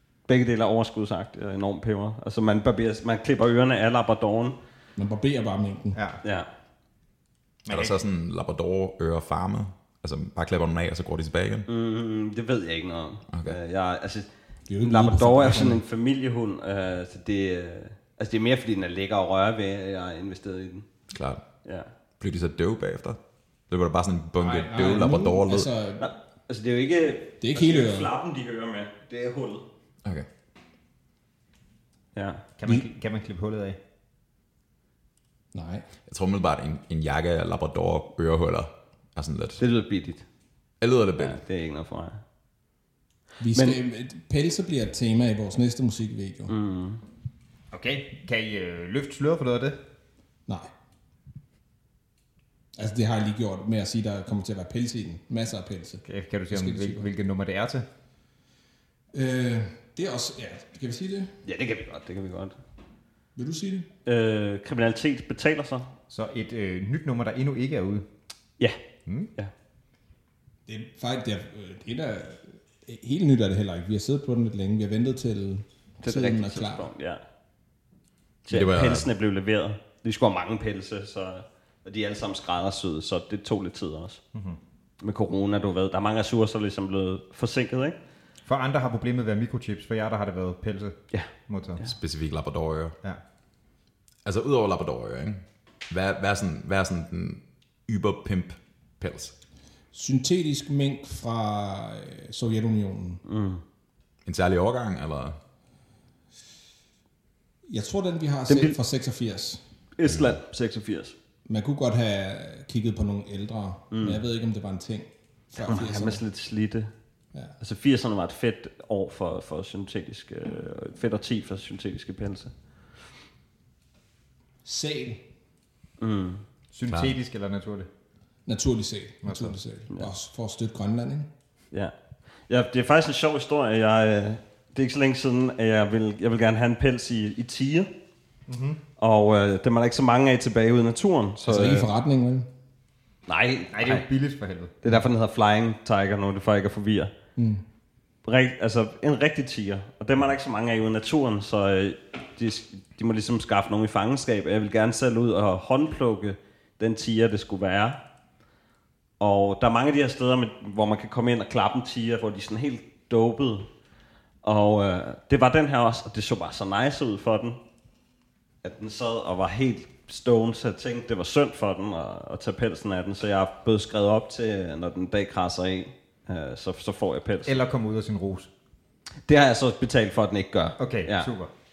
Begge dele er overskudsagt og enormt peber. Altså, man, barberer, man klipper ørerne af Labradoren. Man barberer bare mængden. Ja. Ja. Er der så sådan en Labrador ører farmet? Altså bare klipper dem af, og så går de tilbage igen? Mm. Mm, det ved jeg ikke noget om. Okay. Øh, Jeg, altså, er jo ikke Labrador ude er på sådan en familiehund, øh, så det, øh, altså det er mere, fordi den er lækker at røre ved, at jeg har investeret i den. Klart. Ja. Bliver de så døve bagefter? Det var da bare sådan en bunke Nej, døve nu, Labrador lød. Altså, Nej, altså det er jo ikke, Altså, det er ikke hele det er jo øret. flappen, de hører med. Det er hullet. Okay. Ja. Kan man, kan man klippe hullet af? Nej. Jeg tror umiddelbart, en, en jakke af Labrador ørehuller er sådan lidt. Det lyder billigt. Jeg lyder det bedre. Ja, det er ikke noget for mig. Vi skal, Men, pelse bliver et tema i vores næste musikvideo. Mm. Okay. Kan I øh, løfte sløret for noget af det? Nej. Altså, det har jeg lige gjort med at sige, der kommer til at være pelse i den. Masser af pelse. Kan, kan du sige, om, Forskellige hvil, typer. hvilket nummer det er til? Øh, det er også... Ja, kan vi sige det? Ja, det kan vi godt, det kan vi godt. Vil du sige det? Øh, kriminalitet betaler sig. Så et øh, nyt nummer, der endnu ikke er ude. Ja. Mm. ja. Det er faktisk... Det er, øh, det er da, helt nyt er det heller ikke. Vi har siddet på den lidt længe. Vi har ventet til... Det er det tiden rigtige er klar. tidspunkt, ja. Til Det det var- var... pelsene blev leveret. Vi skulle have mange pelse, så, og de er alle sammen skræddersyede, så det tog lidt tid også. Mm-hmm. Med corona, du ved, der er mange ressourcer ligesom blevet forsinket, ikke? For andre har problemet været mikrochips, for jer der har det været pelse Ja. modtaget. Specifikt Labrador ører. Ja. Altså udover Labrador ører, ikke? Hvad, hvad, er sådan, hvad er sådan den yberpimp pels? Syntetisk mink fra øh, Sovjetunionen. En særlig årgang, eller? Jeg tror, den vi har Den set bil- fra 86. Estland, 86. Man kunne godt have kigget på nogle ældre, mm. men jeg ved ikke, om det var en ting før Han er 80'erne. sådan lidt slidte. Ja. Altså 80'erne var et fedt år for, for syntetisk, øh, fedt årti for syntetiske pelse. Sæl. Syntetisk eller naturligt? Naturlig sæl. Naturlig sæl. Også for at støtte Grønland, ikke? Ja. ja. det er faktisk en sjov historie. Jeg, øh, det er ikke så længe siden, at jeg vil, jeg vil gerne have en pels i, i tiger. Mm-hmm. Og øh, dem er der ikke så mange af tilbage ude i naturen. Så, Altså ikke i øh, forretningen, vel? nej, Nej, det er jo billigt for helvede. Det er derfor, den hedder Flying Tiger nu, det er for ikke at forvirre. Mm. Rigt, altså, en rigtig tiger. Og dem er der ikke så mange af ude i naturen, så øh, de, de må ligesom skaffe nogen i fangenskab. Jeg vil gerne selv ud og håndplukke den tiger, det skulle være. Og der er mange af de her steder, med, hvor man kan komme ind og klappe en tiger, hvor de er sådan helt dopede. Og øh, det var den her også, og det så bare så nice ud for den, at den sad og var helt stone, så jeg tænkte, det var synd for den at, at tage pelsen af den, så jeg er blevet skrevet op til, øh, når den en dag krasser af, øh, så, så får jeg pels. Eller komme ud af sin rose. Det har jeg så betalt for, at den ikke gør. Okay, ja. ja. super.